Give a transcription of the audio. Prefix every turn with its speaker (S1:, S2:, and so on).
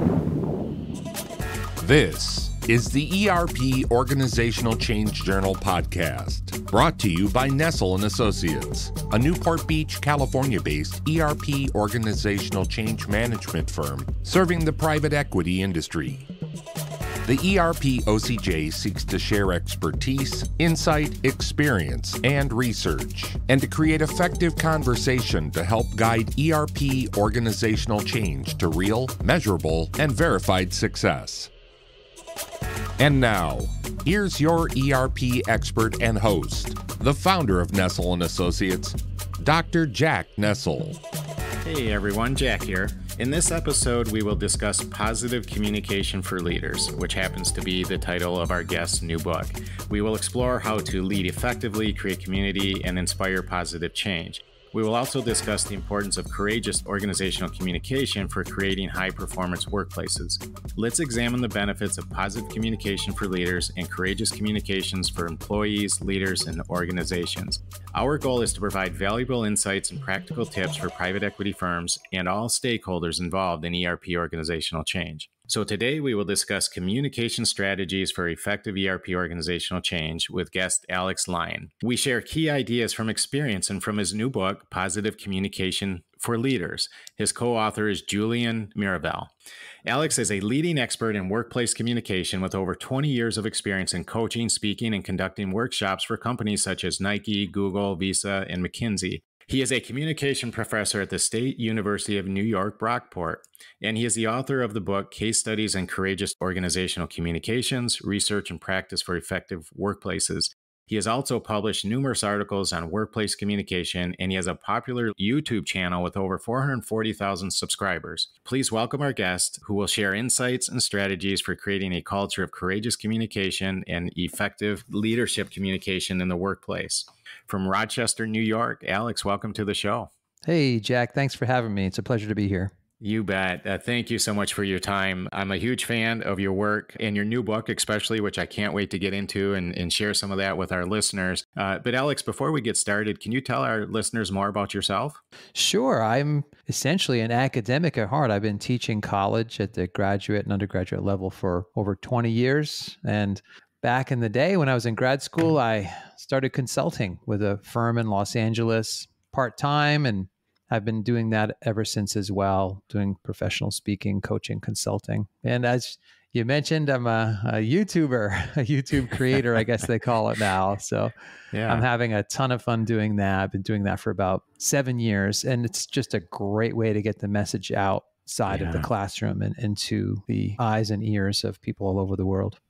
S1: This is the ERP Organizational Change Journal podcast, brought to you by Nestell and Associates, a Newport Beach, California-based ERP organizational change management firm serving the private equity industry. The ERP OCJ seeks to share expertise, insight, experience, and research, and to create effective conversation to help guide ERP organizational change to real, measurable, and verified success. And now, here's your ERP expert and host, the founder of Nestell and Associates, Dr. Jack Nestell.
S2: Hey everyone, Jack here. In this episode, we will discuss positive communication for leaders, which happens to be the title of our guest's new book. We will explore how to lead effectively, create community, and inspire positive change. We will also discuss the importance of courageous organizational communication for creating high performance workplaces. Let's examine the benefits of positive communication for leaders and courageous communications for employees, leaders, and organizations. Our goal is to provide valuable insights and practical tips for private equity firms and all stakeholders involved in ERP organizational change. So, today we will discuss communication strategies for effective ERP organizational change with guest Alex Lyon. We share key ideas from experience and from his new book, Positive Communication for Leaders. His co author is Julian Mirivel. Alex is a leading expert in workplace communication with over 20 years of experience in coaching, speaking, and conducting workshops for companies such as Nike, Google, Visa, and McKinsey. He is a communication professor at the State University of New York, Brockport, and he is the author of the book Case Studies in Courageous Organizational Communications Research and Practice for Effective Workplaces. He has also published numerous articles on workplace communication, and he has a popular YouTube channel with over 440,000 subscribers. Please welcome our guest, who will share insights and strategies for creating a culture of courageous communication and effective leadership communication in the workplace from Rochester, New York. Alex, welcome to the show.
S3: Hey, Jack. Thanks for having me. It's a pleasure to be here.
S2: You bet. Uh, thank you so much for your time. I'm a huge fan of your work and your new book, especially, which I can't wait to get into and, and share some of that with our listeners. Uh, but, Alex, before we get started, can you tell our listeners more about yourself?
S3: Sure. I'm essentially an academic at heart. I've been teaching college at the graduate and undergraduate level for over 20 years. And back in the day when I was in grad school, I started consulting with a firm in Los Angeles part time. And I've been doing that ever since as well, doing professional speaking, coaching, consulting. And as you mentioned, I'm a, a YouTuber, a YouTube creator, I guess they call it now. So yeah. I'm having a ton of fun doing that. I've been doing that for about seven years. And it's just a great way to get the message outside yeah. of the classroom and into the eyes and ears of people all over the world.